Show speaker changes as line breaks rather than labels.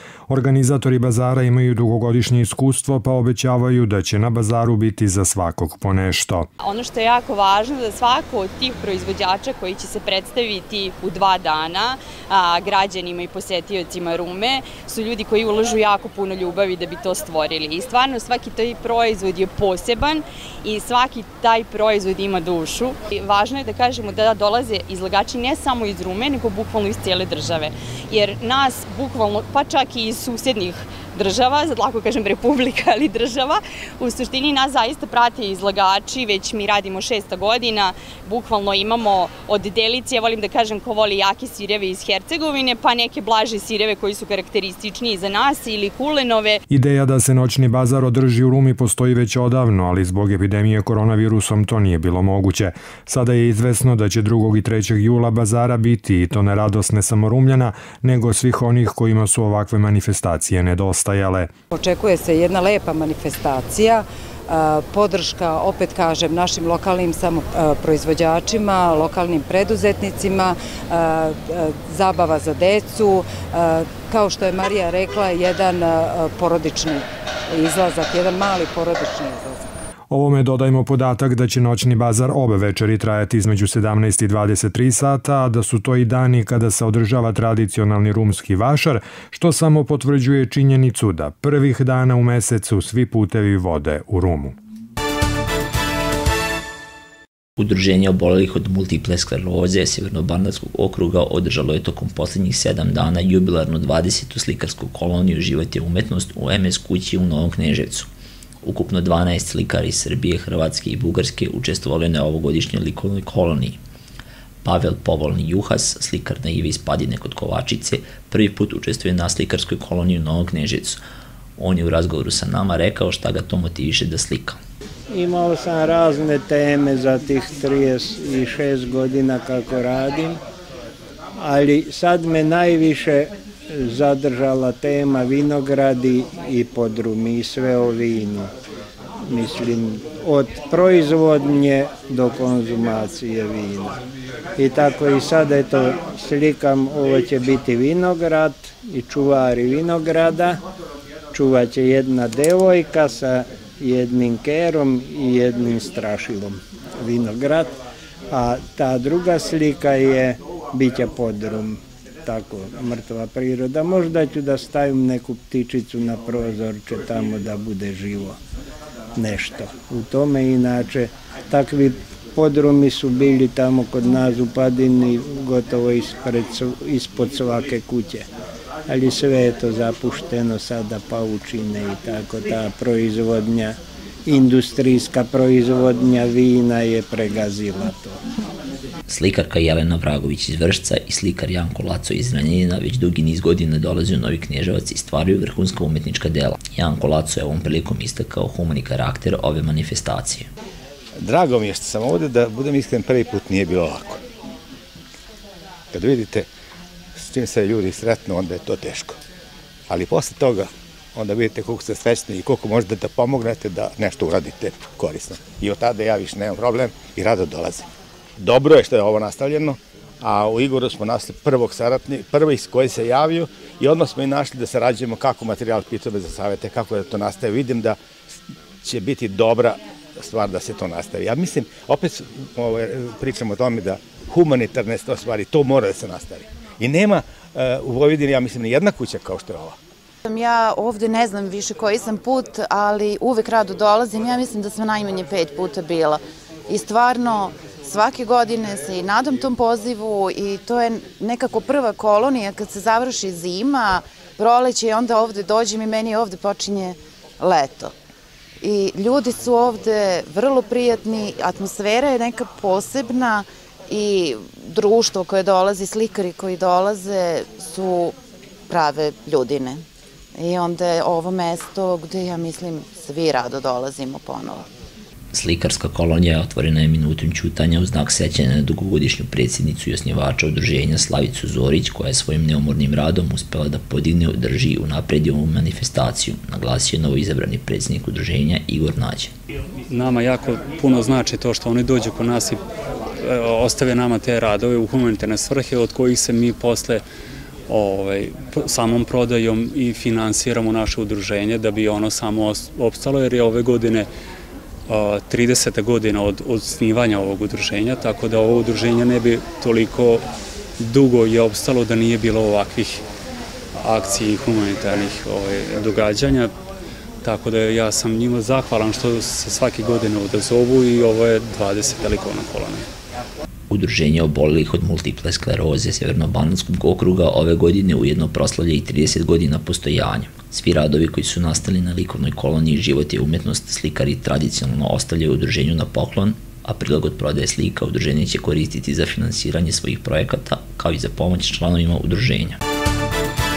Organizatori bazara imaju dugogodišnje iskustvo pa obećavaju da će na bazaru biti za svakog po nešto.
Ono što je jako važno da svako od tih proizvođača koji će se predstaviti u dva dana građanima i posetiocima Rume su ljudi koji ulažu jako puno ljubavi da bi to stvorili. I stvarno svaki taj proizvod je poseban i svaki taj proizvod ima dušu. I važno je da kažemo da dolaze izlagači ne samo iz Rume, nego bukvalno iz cijele države. Jer nas bukvalno, pa čak i iz susednih država, sad lako kažem republika, ali država. U suštini nas zaista prate izlagači, već mi radimo šesta godina, bukvalno imamo od delice, ja volim da kažem ko voli jake sireve iz Hercegovine, pa neke blaže sireve koji su karakterističniji za nas ili kulenove.
Ideja da se noćni bazar održi u Rumi postoji već odavno, ali zbog epidemije koronavirusom to nije bilo moguće. Sada je izvesno da će 2. i 3. jula bazara biti i to ne radost ne samo Rumljana, nego svih onih kojima su ovakve manifestacije nedostale ostajale.
Očekuje se jedna lepa manifestacija, podrška, opet kažem, našim lokalnim samoproizvođačima, lokalnim preduzetnicima, zabava za decu, kao što je Marija rekla, jedan porodični izlazak, jedan mali porodični izlazak.
Ovome dodajmo podatak da će noćni bazar obe večeri trajati između 17 i 23 sata, a da su to i dani kada se održava tradicionalni rumski vašar, što samo potvrđuje činjenicu da prvih dana u mesecu svi putevi vode u Rumu.
Udruženje obolelih od multiple skleroze Severno-Bandarskog okruga održalo je tokom poslednjih sedam dana jubilarnu 20. slikarsku koloniju Život je umetnost u MS kući u Novom Kneževcu. Ukupno 12 slikara iz Srbije, Hrvatske i Bugarske učestvovali na ovogodišnjoj likovnoj koloniji. Pavel Povolni Juhas, slikar na Ivi Spadine kod Kovačice, prvi put učestvuje na slikarskoj koloniji u Novom Knežecu. On je u razgovoru sa nama rekao šta ga to motiviše da slika.
Imao sam razne teme za tih 36 godina kako radim, ali sad me najviše zadržala tema vinogradi i podrumi sve o vinu. Mislim, od proizvodnje do konzumacije vina. I tako i sad, eto, slikam, ovo će biti vinograd i čuvari vinograda. Čuvaće jedna devojka sa jednim kerom i jednim strašilom vinograd. A ta druga slika je biće podrum tako, mrtva priroda. Možda ću da stavim neku ptičicu na prozorče tamo da bude živo nešto. U tome inače takvi podrumi su bili tamo kod nas u Padini gotovo ispred, ispod svake kuće. Ali sve je to zapušteno sada paučine i tako ta proizvodnja, industrijska proizvodnja vina je pregazila to.
Slikarka Jelena Vragović iz Vršca i slikar Janko Laco iz Ranjenina već dugi niz godina dolaze u Novi Knježevac i stvaraju vrhunska umetnička dela. Janko Laco je ovom prilikom istakao humani karakter ove manifestacije.
Drago mi je što sam ovde, da budem iskren, prvi put nije bilo lako. Kad vidite s čim se ljudi sretnu, onda je to teško. Ali posle toga, onda vidite koliko ste srećni i koliko možete da pomognete da nešto uradite korisno. I od tada ja više nemam problem i rado dolazim. Dobro je što je ovo nastavljeno, a u Igoru smo našli prvog saratni, prvi koji se javio i odmah smo i našli da sarađujemo kako materijal pitove za savete, kako da to nastaje. Vidim da će biti dobra stvar da se to nastavi. Ja mislim, opet ovaj, pričamo o tome da humanitarne stvari, to mora da se nastavi. I nema uh, u Vojvodini, ja mislim, ni jedna kuća kao što je ova.
Ja ovde ne znam više koji sam put, ali uvek rado dolazim. Ja mislim da sam najmanje pet puta bila. I stvarno, svake godine se i nadam tom pozivu i to je nekako prva kolonija kad se završi zima, proleće i onda ovde dođem i meni ovde počinje leto. I ljudi su ovde vrlo prijatni, atmosfera je neka posebna i društvo koje dolazi, slikari koji dolaze su prave ljudine. I onda je ovo mesto gde ja mislim svi rado dolazimo ponovo.
Slikarska kolonija otvorena je minutom ćutanja u znak sećanja na dugogodišnju predsjednicu i osnivača udruženja Slavicu Zorić, koja je svojim neumornim radom uspela da podigne, održi i unapredi ovu manifestaciju, naglasio novo izabrani predsjednik udruženja Igor Nađe.
Nama jako puno znači to što oni dođu kod nas i e, ostave nama te radove u humanitarne svrhe od kojih se mi posle ovaj, samom prodajom i finansiramo naše udruženje da bi ono samo opstalo jer je ove godine 30. godina od, od snivanja ovog udruženja, tako da ovo udruženje ne bi toliko dugo je opstalo da nije bilo ovakvih akcija i humanitarnih ovaj, događanja, tako da ja sam njima zahvalan što se svake godine odazovu i ovo je 20 velikovna kolona.
Udruženje obolelih od multiple skleroze Severno-Banatskog okruga ove godine ujedno proslavlja i 30 godina postojanja. Svi radovi koji su nastali na likovnoj koloniji Život je umetnost slikari tradicionalno ostavljaju udruženju na poklon, a prilagod prodaje slika udruženje će koristiti za finansiranje svojih projekata kao i za pomoć članovima udruženja.